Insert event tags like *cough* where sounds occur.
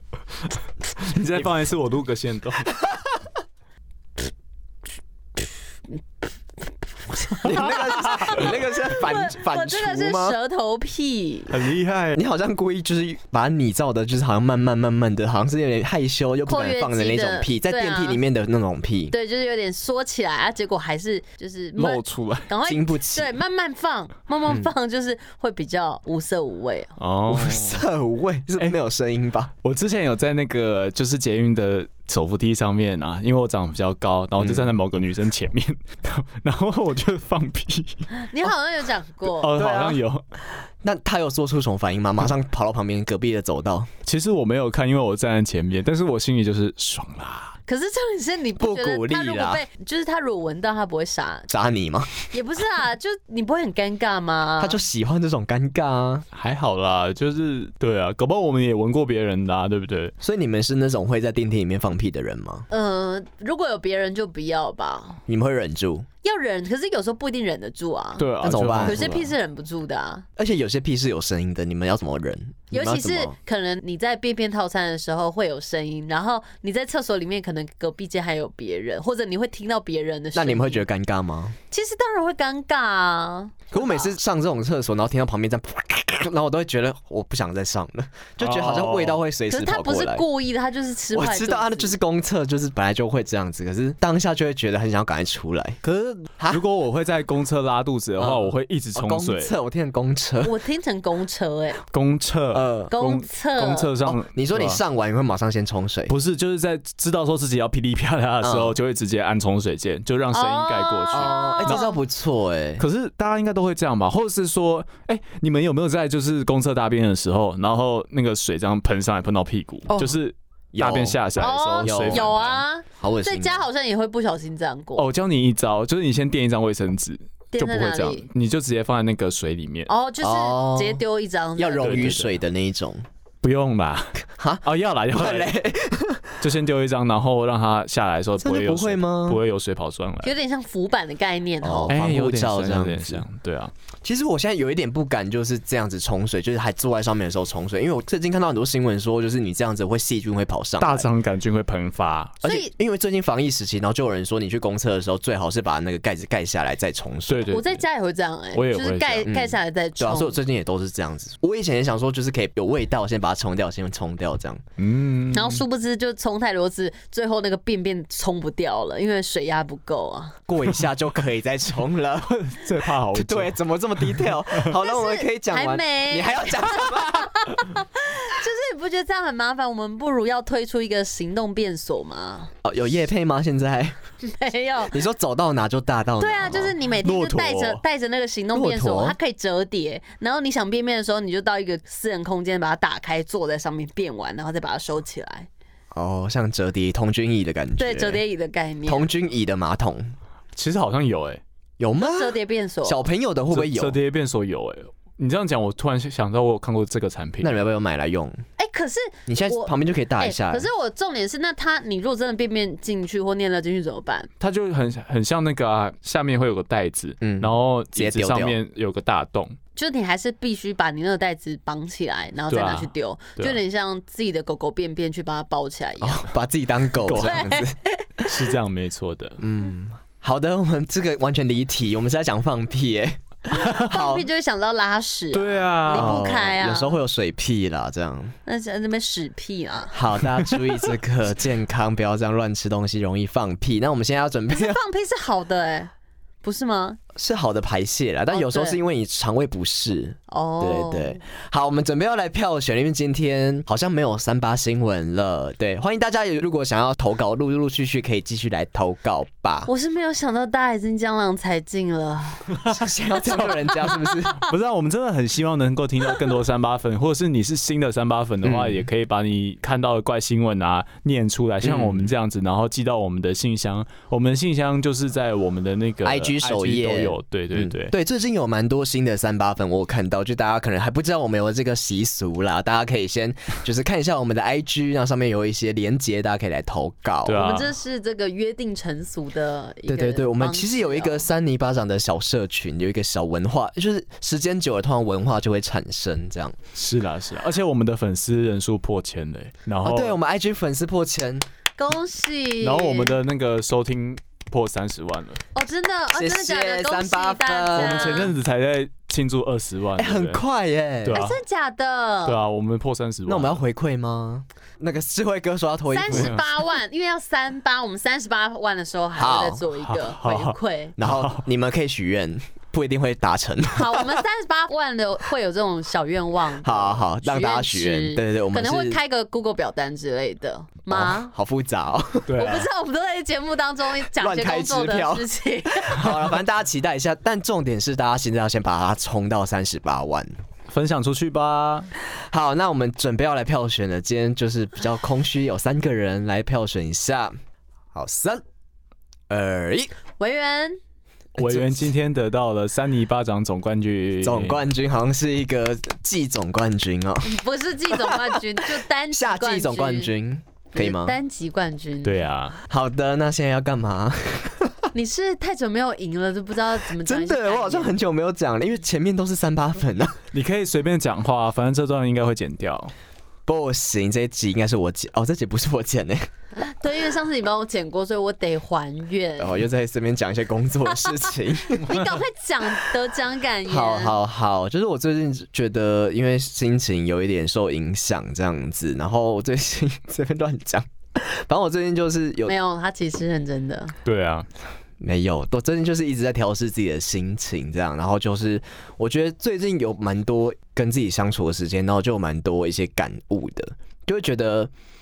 你再放一次，我录个线动。你那个，你那个是反我反这个刍是吗？舌头屁，很厉 *laughs* 害，你好像故意就是把你造的，就是好像慢慢慢慢的，好像是有点害羞又不敢放的那种屁，在括约肌电的梯里面的那种屁，啊对，就是有点缩起来啊，结果还是就是慢露出来赶快经不起啊对，慢慢放，慢嗯慢放，就是会比较无色无味。哦。涩味，是没有声音吧？哎我之前有在那个就是捷运的手扶梯上面啊，因为我长得比较高，然后我就站在某个女生前 *laughs* 面，然后我就放屁，你好像有讲过，哦，对好啊像有。那他有做出什么反嗯应吗？马上跑到旁边隔壁的走道，其实我没有看，因为我站在前面，但是我心里就是爽啦。可是重点是你不觉得鼓他励如果啦被，就是他如果闻到，他不会傻，扎你吗？也不是啊，就你不会很尴尬吗？他就喜欢这种尴尬啊，还好啦，就是对啊，搞不好我们也闻过别人的、啊，对不对？所以你们是那种会在电梯里面放屁的人吗？呃，如果有别人就不要吧，你们会忍住，要忍，可是有时候不一定忍得住啊。，对啊，那怎么办有些屁是忍不住的啊。而且有些屁是有声音的，你们要怎么忍？你尤们要其怎是么可能你在便便套餐的时候会有声音，然后你在厕所里面可能隔壁间还有别人，或者你会听到别人的声那音。你们会觉得尴尬吗？其实当然会尴尬啊，可我每次上这种厕所，然后听到旁边这样，然 *laughs* 后我都会觉得我不想再上了， *laughs* 就觉得好像味道会随哦可时是他跑不过是来。故意的，他就是吃我坏肚子。知道，他的就是公厕，就是本来就会这样子，可是当下就会觉得很想要赶快出来。可是啊哈如果我会在公厕拉肚子的话，嗯我会一直哦冲公水。厕，我听成公 *laughs* 厕。 *laughs* 我听成公车哎、欸，公厕、呃，公公厕公厕上、哦，你说你对吧上完你会马上先冲水，不是就是在知道说自己要噼里啪啦的时候，就会直接按冲水键，就让声音盖过去。嗯哦哎，这招不错哎。可是大家应该都会这样吧，或者是说，哎、你们有没有在就是公厕大便的时候，然后那个水这样喷上来喷到屁股，哦就是有大便下下来的时候哦水反弹有。啊，好恶心在哦，家好像也会不小心这样过。哦，我教你一招，就是你先垫一张卫生纸，垫就不在会哪这样里？，你就直接放在那个水里面，哦，就是哦直接丢一张要溶对对于对水的那一种。不用啦。 *laughs* 哈，哦，要啦要会啦，嘞，就先丢一张，然后让它下来的时候不真会的不有会水，吗？不。会有水跑出来。有点像浮板的概念哦哦。哎、防护有点罩像，这样有点子像，对啊， *laughs* 其实我现在有一点不敢就是这样子冲水，就是还坐在上面的时候冲水，因为我最近看到很多新闻说，就是你这样子会细菌会跑上来大肠杆菌会喷发，而所且以因为最近防疫时期，然后就有人说你去公厕的时候最好是把那个盖子盖下来再冲水。对对我在对，家也会这样哎、我也就是会盖这盖下来再对啊，所以我冲，最近也都是这样子。我以前也想说，就是可以有味道，先把它冲掉，先冲掉这样。嗯，然后殊不知就冲太多次，最后那个便便冲不掉了，因为水压不够啊。过一下就可以再冲 *laughs* 了。最怕好久， *laughs* 对，怎么这么低调？好了，我们可以讲还完，*laughs* 没你还要讲什么？就是你不觉得这样很麻烦？我们不如要推出一个行动便所吗？哦，有叶配吗？现在没有，你说走到哪就大到哪吗？对啊，就是你每天骆就带着驼带着那个行动骆便所，驼它可以折叠，然后你想便便的时候，你就到一个私人空间把它打开，坐在上面便完，然后再把它收起来。哦，像折叠童军椅的感觉，对，折叠椅的概念，童军椅的马桶其实好像有哎、有吗？折叠便所。小朋友的会会不会有折？叠变所有哎、你这样讲，我突然想到我有看过这个产品那。你要不要买来用？哎、可是你现在我旁边就可以哎、搭一下。可是我重点是，那它你如果真的便便进去或尿尿进去怎么办？它就很很像那个、啊、下面会有个袋子，嗯然后直接椅子丢掉上面有个大洞，就是你还是必须把你那个袋子绑起来，然后对再啊拿去丢，就对啊有点像自己的狗狗便便去把它包起来一样。哦，把自己当狗狗这样子。是这样没错的。嗯，好的，我们这个完全离题，我们是在讲放屁哎、放屁就会想到拉屎、对 *laughs* 离啊，不开啊哦有时候会有水屁啦，这样。那在那边屎 *laughs* 屁啊，好，大家注意这个健康，不要这样乱吃东西，容易放屁。那我们现在要准备放屁是好的哎、不是吗？是好的排泄啦，但 *laughs* 哦有时候对是因为你肠胃不适。哦，对对，好，我们准备要来票选，因为今天好像没有三八新闻了。对，欢迎大家有如果想要投稿，陆陆续续可以继续来投稿吧。我是没有想到大家已经江郎才尽了， *laughs* 想要挑人家是不是？不是啊，我们真的很希望能够听到更多三八粉， *laughs* 或者是你是新的三八粉的话，嗯也可以把你看到的怪新闻啊念出来，嗯像我们这样子，然后寄到我们的信箱。我们的信箱就是在我们的那个 IG 首页嗯都有，对对对。对，最近有蛮多新的三八粉，我有看到，就大家可能还不知道我们有这个习俗啦，大家可以先就是看一下我们的 IG，然后上面有一些连接，大家可以来投稿。对啊我们这是这个约定成俗的一个对对对，我们其实有一方啊个式三泥巴掌的小社群，有一个小文化，就是时间久了，通常文化就会产生这样。是啦是啦，而且我们的粉丝人数破千嘞，然啊后、，对，我们 IG 粉丝破千，啊哦恭喜，然后我们的那个收听破三十万了，哦真的，哦谢真的假谢的，恭喜38大家，分我们前阵子子才在庆祝二十万，啊哎、对不很对快耶、对啊哎真的假的，对啊，我们破三十万，那我们要回馈吗？那个智慧哥说要脱衣三服十，八万，因为要三八，我们三十八万的时候还会再做一个好回好馈。然后你们可以许愿，不一定会达成。好，我们三十八万的会有这种小愿望。好好让大家许愿池对对对我们可能会是开个 Google 表单之类的吗哦？好复杂哦。 *laughs* 对我啊不知，道，我们都在节目当中讲一些工作的事情。好了，反正大家期待一下，但重点是大家现在要先把它冲到三十八万。分享出去吧。好，那我们准备要来票选了，今天就是比较空虚，有三个人来票选一下。好，三、二、一，维园，委员今天得到了三尼巴掌总冠军，总冠军好像是一个季总冠军哦，不是季总冠军，就单集夏冠军季总冠，军可以吗？单集冠军。，对啊，好的，那现在要干嘛？你是太久没有赢了，就不知道怎么讲真一些概的，念。我好像很久没有讲了，因为前面都是三八粉 *laughs* 啊。你可以随便讲话，啊反正这段应该会剪掉。不行，这一集应该是我剪哦，这集不是我剪的、对，因为上次你帮我剪过，所以我得还 *laughs* 愿。然后哦又在这边讲一些工作的事情。你赶快讲得奖感言。好好好，就是我最近觉得，因为心情有一点受影响这样子，然后我最近随便乱讲，反正我最近就是有没有，他其实是认真的。对啊，没有，我最近就是一直在调试自己的心情这样，然后就是我觉得最近有蛮多跟自己相处的时间，然后就有蛮多一些感悟的，就会觉得